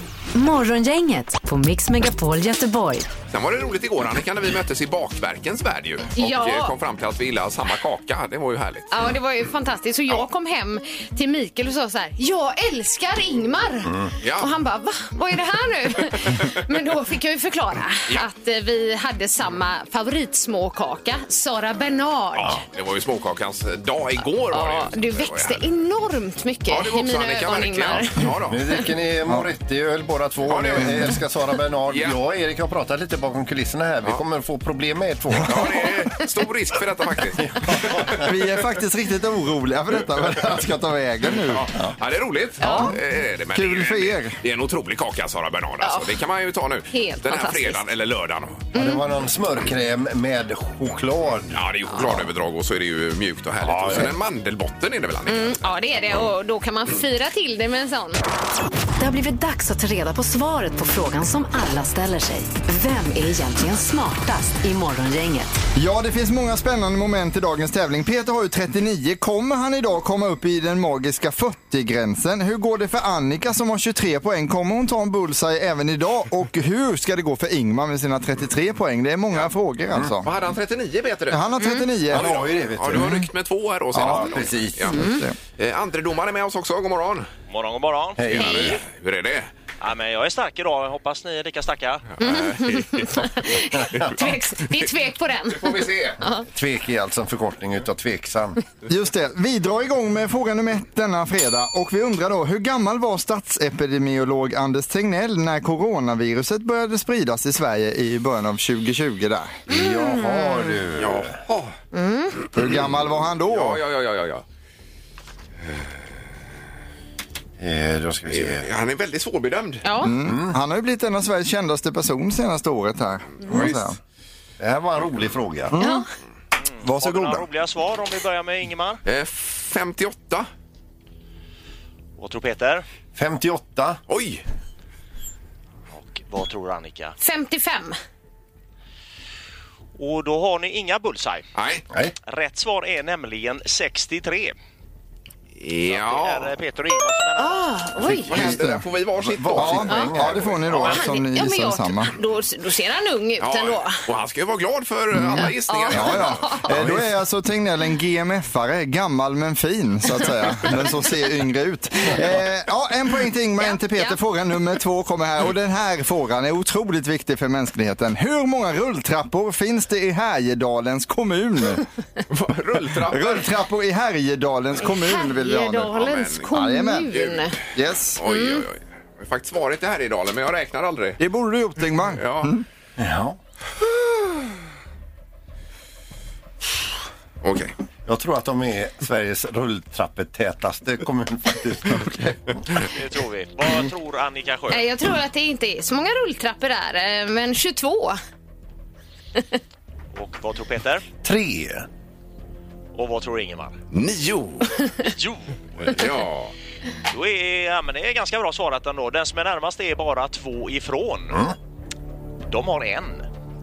Morgongänget på Mix Megapol Göteborg. Sen var det roligt igår Annika när vi möttes i bakverkens värld ju. Och Ja. eh, kom fram till att vi gillar samma kaka. Det var ju härligt. Ja, det var ju fantastiskt. Så jag kom hem till Mikael och sa så här, jag älskar Ingmar. Mm. Mm. Ja. Och han bara, va? Vad är det här nu? Men då fick jag ju förklara Ja. att eh, vi hade samma favoritsmåkaka, Sara Bernard. Ja, det var ju småkakans dag igår var det ju. Ja, du Det var ju växte härligt. enormt mycket Ja, det var i också mina Annika ögon, verkligen. Ingmar. Ja, då. Nu dricker ni Moretti-öl båda två. Ja, det gör vi. jag älskar Sara Bernard. Ja. Jag och Erik har pratat lite bakom kulisserna här. Vi kommer att få problem med er två. Ja, det är stor risk för detta faktiskt. Vi är faktiskt riktigt oroliga för detta, vad det här ska ta vägen nu. Ja, det är roligt. Ja. Det är det, men Kul det är ju- för er. Det är en otrolig kaka, Sara Bernard. Alltså. Det kan man ju ta nu. Helt Den här fantastiskt. fredagen, eller lördagen. Ja, Det var någon smörkräm med choklad. Ja, det är ju chokladöverdrag och så är det ju mjukt och härligt. Ja, och sen ja. en mandelbotten är det väl, Annika? Mm, Ja, det är det. Och då kan man fira till det med en sån. Det har blivit dags att ta reda på svaret på frågan som alla ställer sig. Vem är egentligen smartast i Morgongänget? Ja, det finns många spännande moment i dagens tävling. Peter har ju 39. Kommer han idag komma upp i den magiska 40-gränsen? Hur går det för Annika som har 23 poäng? Kommer hon ta en bullseye även idag? Och hur ska det gå för Ingmar med sina 33 poäng? Det är många frågor Mm. alltså. Mm. Vad hade han? 39, vet du? Han har 39. Han har ju det, vet Ja, du. du har ryckt med två här då senast. Ja, precis. Ja. Eh, Andre domaren är med oss också. God morgon. Morgon, god morgon. Hej. Hur är det? Ja, men jag är stark idag. Jag hoppas ni är lika starka. Mm. Tveks, det är tvek på den. Får vi se. Tvek är alltså en förkortning utav tveksam. Just det. Vi drar igång med fråga nummer ett denna fredag. Och vi undrar då, hur gammal var statsepidemiolog Anders Tegnell när coronaviruset började spridas i Sverige i början av 2020 där? Jaha du. Mm. Ja. Ja, Hur gammal var han då? ja, ja, ja, ja, ja. Eh, Då ska vi se. Han är väldigt svårbedömd. Ja, Mm. Han har ju blivit en av Sveriges kändaste person senaste året här. kan man säga. Mm. Det här var en rolig fråga. Varsågoda. roliga svar om vi börjar med Ingemar? Eh, 58. Vad tror Peter? 58. Oj! Och vad tror Annika? 55. Och då har ni inga bullseye. Nej. Nej. Rätt svar är nämligen 63. Det är Ja. eh, Peter och Ingmar som är närmast. Oj. Det där får vi varsitt då. Ja, Varsitt poäng ja, här. det får ni då Ja, eftersom han- ni ja, men gissade jag- samma. Då, då ser han ung ut ändå. och han ska ju vara glad för eh, Mm. alla gissningar. Ja, ja. Eh, Då är alltså Tegnell en GMF-are, gammal men fin så att säga. Men så ser yngre ut. Eh, ja, en poäng till Ingmar, en till Peter. ja. Fråga nummer två kommer här och den här frågan är otroligt viktig för mänskligheten. Hur många rulltrappor finns det i Härjedalens kommun? Rulltrappor. Rulltrappor i Härjedalens kommun vill vi ha nu. Härjedalens Ja, men- kommun. jajamän. Yes. Oj, oj, oj. Jag har faktiskt varit i Härjedalen, men jag räknar aldrig. Det borde du gjort Ingmar. Mm. Ja. Ja. Okej. Jag tror att de är Sveriges rulltrappetätaste kommun faktiskt. Det tror vi. Vad tror Ah. Annika Sjö? Eh, Jag tror att det inte är så många rulltrappor där, eh, men 22. Och vad tror Peter? Tre. Och vad tror Ingemar? Nio. Jo, Eh, Ja. då är, ja, men det är ganska bra svarat ändå. Den som är närmast är bara två ifrån. De har en. Mm.